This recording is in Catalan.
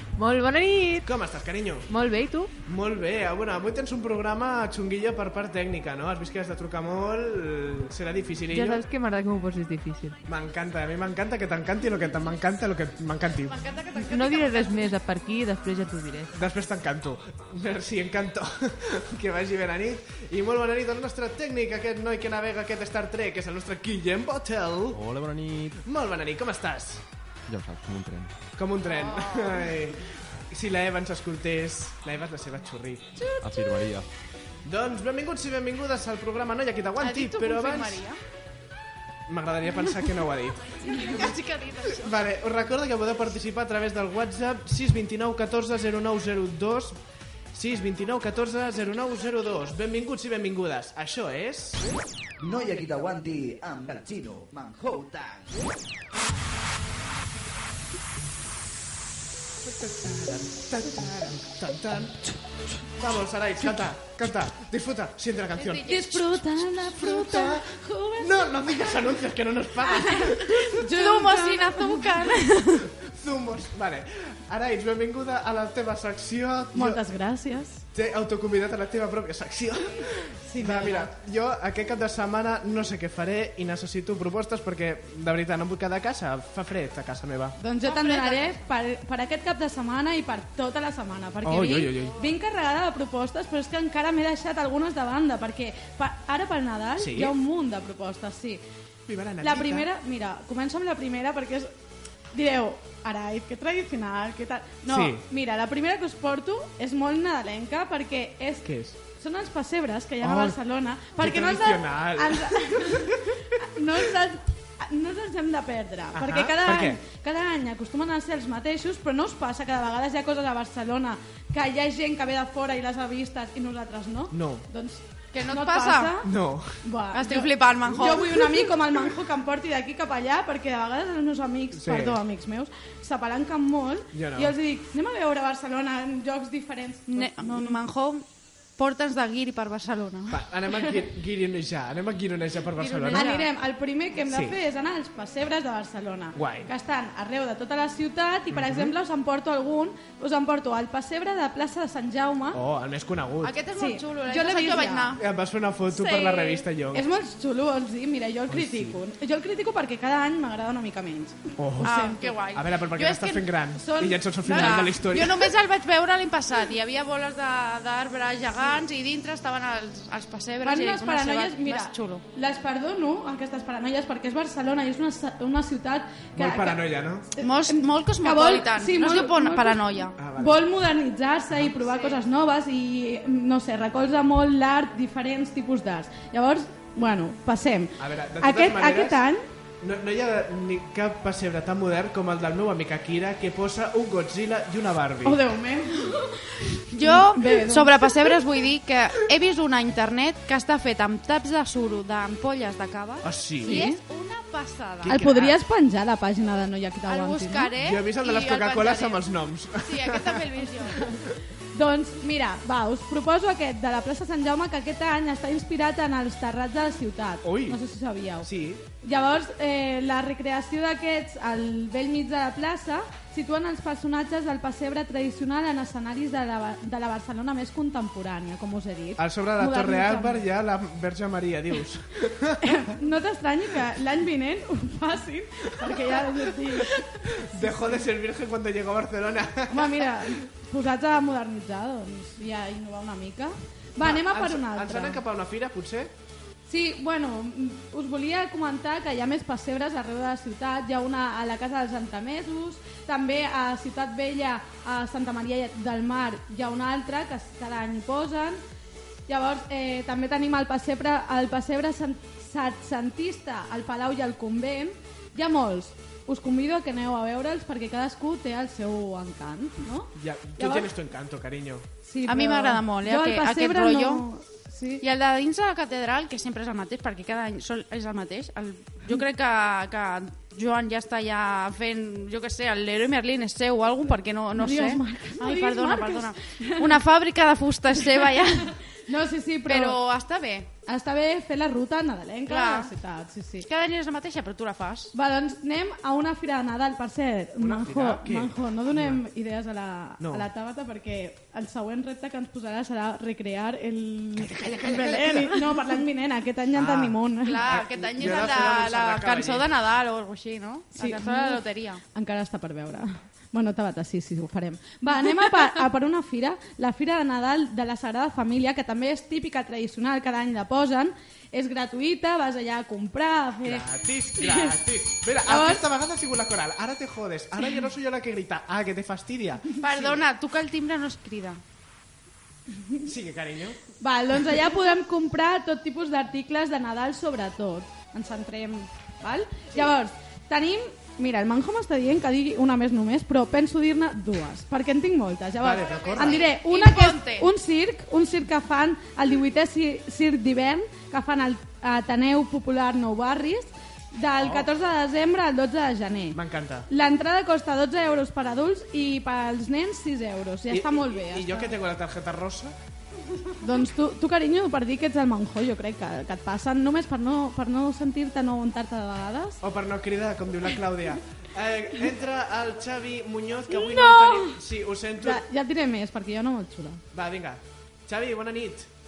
Molt bona nit! Com estàs, carinyo? Molt bé, i tu? Molt bé, eh, bueno, avui tens un programa xunguillo per part tècnica, no? Has vist que has de trucar molt, eh, serà difícil. Ja Ja saps que m'agrada que m'ho pues posis difícil. M'encanta, a mi m'encanta que t'encanti el que te- m'encanta el que m'encanti. No diré res més a per aquí i després ja t'ho diré. Després t'encanto. Merci, encanto. que vagi bé la nit. I molt bona nit al nostre tècnic, aquest noi que navega aquest Star Trek, que és el nostre Guillem Botel. Hola, bona nit. Molt bona nit, com estàs? Ja ho saps, com un tren. Com un tren. Ai. Si la Eva ens escoltés, la Eva és la seva xurri. Afirmaria. Doncs benvinguts i benvingudes al programa Noia que Ha t'aguanti, dit ho però abans confirmaria? m'agradaria pensar que no ho ha dit. Quasi que ha dit això. Vale, us recordo que podeu participar a través del WhatsApp 629 14 0902 629 14 0902 Benvinguts i benvingudes. Això és... No hi ha qui t'aguanti amb Gachino Manhouta. Tan, tan. Vamos, Sarai, canta, canta, disfruta, siente la canción. Disfruta la fruta, joven. Ah, No, no digas anuncios que no nos pagan. Zumo sin azúcar. Zumbos. Vale. Araix, benvinguda a la teva secció. Moltes gràcies. Jo T'he autoconvidat a la teva pròpia secció. Sí, Va, m'agrada. mira, jo aquest cap de setmana no sé què faré i necessito propostes perquè, de veritat, no em vull quedar a casa. Fa fred a casa meva. Doncs jo te'n donaré per, per aquest cap de setmana i per tota la setmana, perquè Oi, vinc, oi, oi, oi. vinc carregada de propostes, però és que encara m'he deixat algunes de banda, perquè pa, ara per Nadal Sí? hi ha un munt de propostes, sí. Viva la La Natita. primera, mira, començo amb la primera perquè és... Direu, Araiz, que tradicional, que tal... No, Sí. mira, la primera que us porto és molt nadalenca perquè és... Què és? Són els pessebres que hi ha Oh, a Barcelona perquè no ens, tradicional. ens, no ens, no ens els hem de perdre Ahà, perquè cada per què? any, cada any acostumen a ser els mateixos però no us passa que de vegades hi ha coses a Barcelona que hi ha gent que ve de fora i les ha vistes i nosaltres no? No. Doncs Que no et et passa? No. Buah, Estic flipant, Manjo. jo vull un amic com el Manjo que em porti d'aquí cap allà perquè de vegades els meus amics, Sí. sí. perdó, amics meus, s'apalanquen molt Jo no. i els dic anem a veure Barcelona en llocs diferents. Ne no, no, Manjo, porta'ns de guiri per Barcelona. Va, anem a gui- guironejar, anem a guironejar per Barcelona. Guironejar. Anirem, el primer que hem de Doncs Sí. fer és anar als pessebres de Barcelona, Guai. Mhm. que estan arreu de tota la ciutat i, per exemple, us en porto algun, us en porto al pessebre de plaça de Sant Jaume. Oh, el més conegut. Aquest és Sí. molt xulo. eh? l'any Jo l'he passat vist Jo vaig ja. anar. Em vas fer una foto per la revista Young. És molt xulo, vols dir? Mira, jo el critico. Jo el critico perquè cada any m'agrada una mica menys. Oh. Ah, que guai. A veure, però Jo és perquè t'estàs que fent gran són- i ja ets al final Clar, de la història. Jo només el vaig veure l'any passat. Hi havia boles de- d'arbres gegants i dintre estaven els, els pessebres. Van i les una ceba- paranoies, mira, més xulo. les perdono, aquestes paranoies, perquè és Barcelona i és una, ce- una ciutat que, Molt paranoia, no? Molt, molt cosmopolitan. sí, no molt, es diu pon- paranoia. Ah, Ah, vale. vale. Vol modernitzar-se i provar sí. coses noves i, no sé, recolza molt l'art, diferents tipus d'arts. Llavors, bueno, passem. A veure, de totes aquest, maneres- aquest any, No, no hi ha ni cap pessebre tan modern com el del meu amic Akira que posa un Godzilla i una Barbie. oh Déu meu, Jo, Bé, doncs. sobre pessebres, vull dir que he vist una a internet que està feta amb taps de suro d'ampolles de cava Ah, sí? i és una passada. el podries penjar a la pàgina de Noia que El t'aguanti, no? buscaré Jo he vist el de i les Coca-Coles penjaré. amb els noms. Sí, aquest també el vist jo. Doncs mira, va, us proposo aquest de la plaça Sant Jaume que aquest any està inspirat en els terrats de la ciutat. Ui. No sé si ho sabíeu. Sí. Llavors, eh, la recreació d'aquests al vell mig de la plaça situen els personatges del pessebre tradicional en escenaris de la, Ba- de la Barcelona més contemporània, com us he dit. Al sobre de la Torre Modernitzant. Albar hi ha la Verge Maria, dius. No t'estranyi que l'any vinent ho facin, perquè ja us dic... Dejó de ser virgen cuando llegó a Barcelona. Home, mira, posats a modernitzar, doncs, i a innovar una mica. Va, anem a per Ens- un Ens altre. anem cap a una fira, potser? Sí, bueno, mm, us volia comentar que hi ha més pessebres arreu de la ciutat. Hi ha una a la Casa dels Antamesos, també a Ciutat Vella, a Santa Maria del Mar, hi ha una altra que cada any posen. Llavors, eh, també tenim el pessebre, el pessebre sant, setcentista al Palau i al Convent. Hi ha molts. Us convido a que aneu a veure'ls perquè cadascú té el seu encant, no? Ja, tu Llavors- tienes tu encanto, cariño. Sí, A mi m'agrada molt, eh, jo el aquest- aquest pessebre rotllo. No... Sí. I el de dins de la catedral, que sempre és el mateix, perquè cada any sol, és el mateix, el, jo crec que, que Joan ja està ja fent, jo que sé, el Leroy Merlin és seu o alguna cosa, perquè no, no, No sé. digues marques, no Ai, digues perdona, marques. perdona. Una fàbrica de fusta és seva ja, No, sí, sí, però... però està bé. Està bé fer la ruta nadalenca Clar. a la ciutat, sí, sí. Cada any és la mateixa, però tu la fas. Va, doncs anem a una fira de Nadal, per cert. Una Manjo, fira? Què? Manjo, no donem idees a la, No. a la Tabata perquè el següent repte que ens posarà serà recrear el, el Belén. No, per l'any vinent, aquest any ja en Ah, tenim un. Clar, aquest any és jo la el de fora no la s'arracava cançó allí. de Nadal o alguna així, no? La cançó de la loteria. Encara està per veure. Bueno, Tabata, sí, sí, ho farem. Va, anem a per, a per una fira, la Fira de Nadal de la Sagrada Família, que també és típica, tradicional, cada any la posen. És gratuïta, vas allà a comprar, a fer... Gratis, gratis. Mira, Llavors- aquesta vegada ha sigut la coral. Ara te jodes. Ara ja no soy yo la que grita. Ah, que te fastidia. Perdona, tu que el timbre no es crida. Sigue, cariño. Val, doncs allà podem comprar tot tipus d'articles de Nadal, sobretot. Ens centrem, val? Llavors, tenim... Mira, el Manjo m'està dient que digui una més només, però penso dir-ne dues, perquè en tinc moltes. Llavors, Vale, però corre. en diré una que Infonte. és un circ, un circ que fan el 18è ci- circ d'hivern, que fan al Ateneu Popular Nou Barris, Oh. del 14 de desembre al 12 de gener. M'encanta. L'entrada costa 12 euros per adults i pels nens 6 euros. Ja I- està molt bé. I, i jo està. que tengo la tarjeta rosa, Doncs tu, tu carinyo, per dir que ets el manjo, jo crec que, que Oh, et passen només per no, per no sentir-te no aguantar-te de vegades. o per no cridar, com diu la Clàudia, Eh, entra el Xavi Muñoz, que avui no, no tenim... Sí, ho sento. Ja, ja et diré més, perquè jo no molt xula. Va, vinga. Xavi, bona nit.